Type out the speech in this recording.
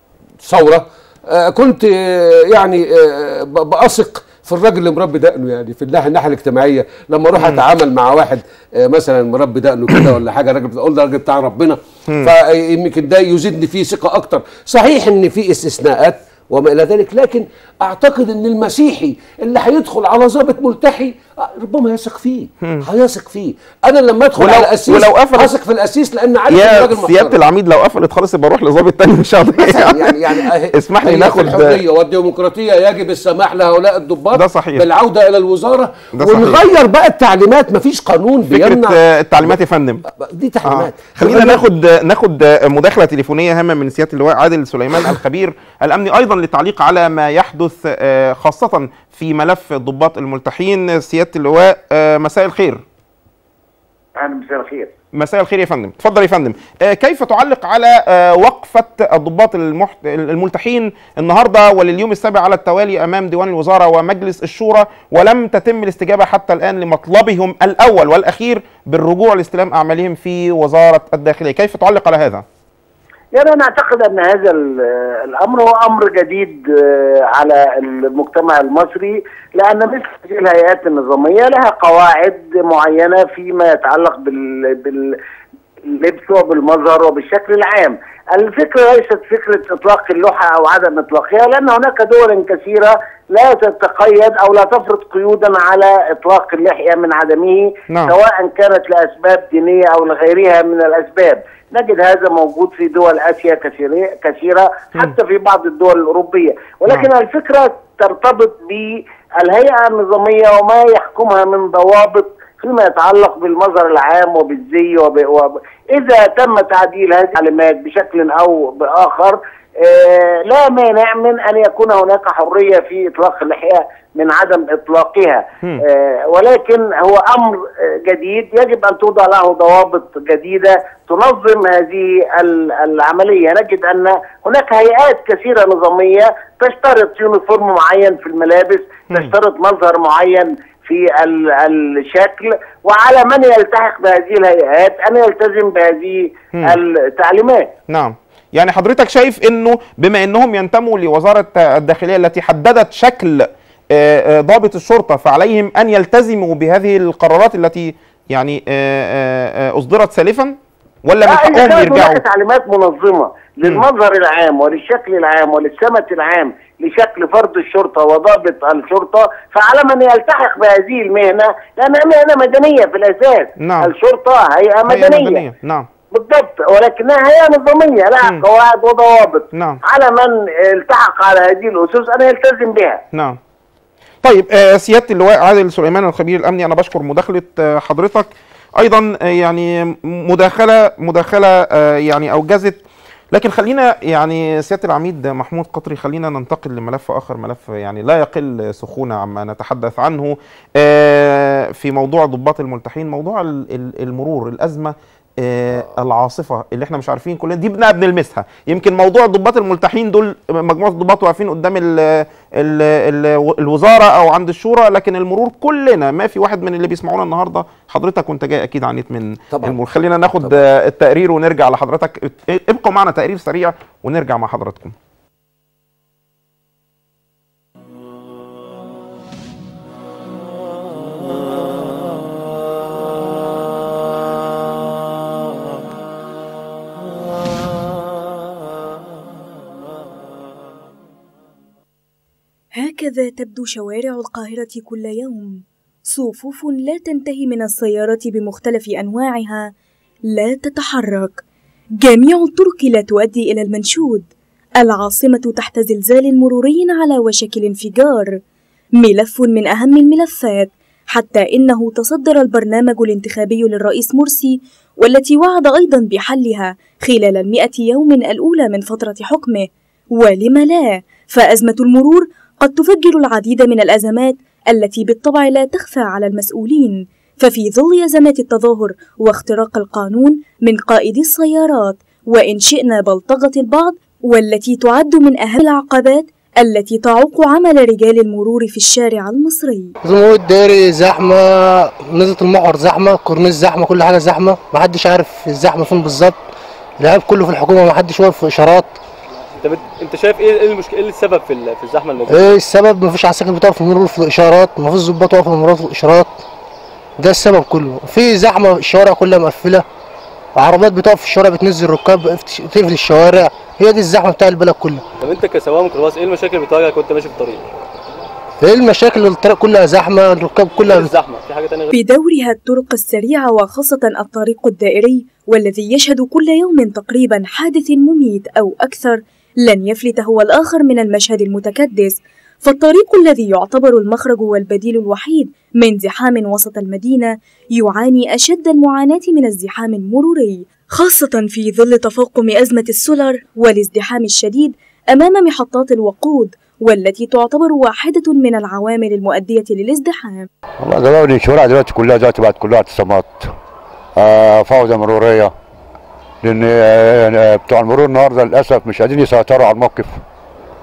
ثورة آه كنت آه يعني آه ب- بأثق في الراجل اللي مربي دقنه يعني في الناحية الناحية الاجتماعية. لما أروح أتعامل مع واحد مثلا مربي دقنه كده ولا حاجة راجل أقول ده راجل بتاع ربنا. فيمكن ده يزيدني فيه ثقة أكتر. صحيح إن في استثناءات وما إلى ذلك لكن أعتقد إن المسيحي اللي هيدخل على ضابط ملتحي آه، ربما يثق فيه. هيثق فيه. أنا لما أدخل ولو- على قسيس ولو هثق في القسيس لأن عارف يا الراجل سيادة محترم. العميد لو قفلت خالص يبقى أروح لظابط تاني مش هقدر يعني يعني اسمح لي ناخد الحرية والديمقراطية يجب السماح لهؤلاء الضباط ده صحيح. بالعودة إلى الوزارة. ونغير بقى التعليمات مفيش قانون بيمنع آه، التعليمات يا فندم. دي تعليمات. خلينا نغير- ناخد ناخد مداخلة تليفونية هامة من سيادة اللواء عادل سليمان الخبير. الامني أيضا للتعليق على ما يحدث آه، خاصة في ملف الضباط الملتحين سيادة اللواء آه، مساء الخير. أهلا مساء الخير. مساء الخير يا فندم. اتفضل يا فندم. آه، كيف تعلق على وقفة الضباط المحت... الملتحين النهارده ولليوم السابع على التوالي أمام ديوان الوزارة ومجلس الشورى ولم تتم الاستجابة حتى الآن لمطلبهم الأول والأخير بالرجوع لاستلام أعمالهم في وزارة الداخلية؟ كيف تعلق على هذا؟ يعني أنا أعتقد أن هذا ال- الأمر هو أمر جديد آه، على المجتمع المصري لأن مثل هذه الهيئات النظامية لها قواعد معينة فيما يتعلق بال بال اللبس وبالمظهر وبالشكل العام الفكرة ليست فكرة إطلاق اللوحة أو عدم إطلاقها لأن هناك دول كثيرة لا تتقيد أو لا تفرض قيودا على إطلاق اللحية من عدمه نعم. سواء كانت لأسباب دينية أو لغيرها من الأسباب نجد هذا موجود في دول آسيا كثيرة, كثيرة حتى في بعض الدول الأوروبية ولكن نعم. الفكرة ترتبط بالهيئة النظامية وما يحكمها من ضوابط فيما يتعلق بالمظهر العام وبالزي وب... وب... إذا تم تعديل هذه التعليمات بشكل أو بآخر آه لا مانع من أن يكون هناك حرية في إطلاق اللحية من عدم إطلاقها. مم. آه ولكن هو أمر آه، جديد. يجب أن توضع له ضوابط جديدة تنظم هذه ال- العملية. نجد أن هناك هيئات كثيرة نظامية تشترط يونيفورم معين في الملابس تشترط مظهر معين في ال- الشكل وعلى من يلتحق بهذه الهيئات أن يلتزم بهذه. التعليمات. نعم. يعني حضرتك شايف إنه بما إنهم ينتموا لوزارة الداخلية التي حددت شكل آه، آه، ضابط الشرطة فعليهم أن يلتزموا بهذه القرارات التي يعني آه، أصدرت سالفا؟ ولا من حقهم يرجعوا؟ تعليمات منظمة للمظهر العام وللشكل العام وللسمت العام لشكل فرد الشرطة وضابط الشرطة فعلى من يلتحق بهذه المهنة لأنها مهنة مدنية في الأساس. نعم. الشرطة هيئة هيئة مدنية, نعم. بالضبط. ولكنها هيئة نظامية لها. قواعد وضوابط. نعم. على من التحق على هذه الأسس أن يلتزم بها. نعم. طيب آه، سيادة اللواء عادل سليمان الخبير الأمني أنا بشكر مداخلة آه، حضرتك. أيضا آه، يعني مداخلة مداخلة يعني أوجزت لكن خلينا يعني سيادة العميد محمود قطري خلينا ننتقل لملف آخر ملف يعني لا يقل سخونة عما نتحدث عنه آه، في موضوع ضباط الملتحين موضوع ال- ال- المرور الأزمة آه العاصفة اللي إحنا مش عارفين كلنا دي بنبقى بنلمسها. يمكن موضوع ضباط الملتحين دول مجموعة ضباط واقفين قدام ال ال ال الوزارة أو عند الشورى لكن المرور كلنا ما في واحد من اللي بيسمعونا النهارده حضرتك وانت جاي أكيد عانيت من طبعاً. المرور. خلينا ناخد آه، التقرير ونرجع لحضرتك. ابقوا معنا تقرير سريع ونرجع مع حضراتكم. هكذا تبدو شوارع القاهرة كل يوم؟ صفوف لا تنتهي من السيارات بمختلف أنواعها. لا تتحرك. جميع الطرق لا تؤدي إلى المنشود. العاصمة تحت زلزال مروري على وشك الانفجار. ملف من أهم الملفات. حتى إنه تصدر البرنامج الانتخابي للرئيس مرسي والتي وعد أيضا بحلها خلال المئة يوم الأولى من فترة حكمه. ولم لا؟ فأزمة المرور قد تفجر العديد من الأزمات التي بالطبع لا تخفى على المسؤولين. ففي ظل أزمات التظاهر واختراق القانون من قائدي السيارات وإن شئنا بلطجة البعض والتي تعد من أهم العقبات التي تعوق عمل رجال المرور في الشارع المصري. زمور الدائري زحمة نزلة المحور زحمة كورنيش زحمة كل حاجة زحمة محدش عارف الزحمة فين بالظبط. العيب كله في الحكومة محدش واقف في إشارات. انت بت... انت شايف إيه إيه المشكلة؟ إيه السبب في ال- في الزحمة الموجوده إيه السبب؟ مفيش عساكر بتقف في المرور في الإشارات مفيش ظباط واقفة في المرور في الإشارات. ده السبب كله. في زحمة الشوارع كلها مقفلة. عربيات بتقف في الشوارع بتنزل ركاب تقفل الشوارع. هي دي الزحمة بتاع البلد كلها طب انت كسواق ميكروباص إيه المشاكل اللي بتواجهك وانت ماشي في الطريق؟ إيه المشاكل؟ الطريق كلها زحمة الركاب كلها الزحمه في حاجة تانية غير بدورها الطرق السريعة وخاصة الطريق الدائري والذي يشهد كل يوم تقريبا حادث مميت أو أكثر لن يفلت هو الآخر من المشهد المتكدس. فالطريق الذي يعتبر المخرج والبديل الوحيد من زحام وسط المدينة يعاني أشد المعاناة من الزحام المروري خاصة في ظل تفاقم أزمة السولر والازدحام الشديد أمام محطات الوقود والتي تعتبر واحدة من العوامل المؤدية للازدحام. والله دلوقتي الشوارع دلوقتي كلها دلوقتي بقت كلها اعتصامات آه فوضى مرورية. لأن آه بتوع المرور النهارده للأسف مش قادرين يسيطروا على الموقف.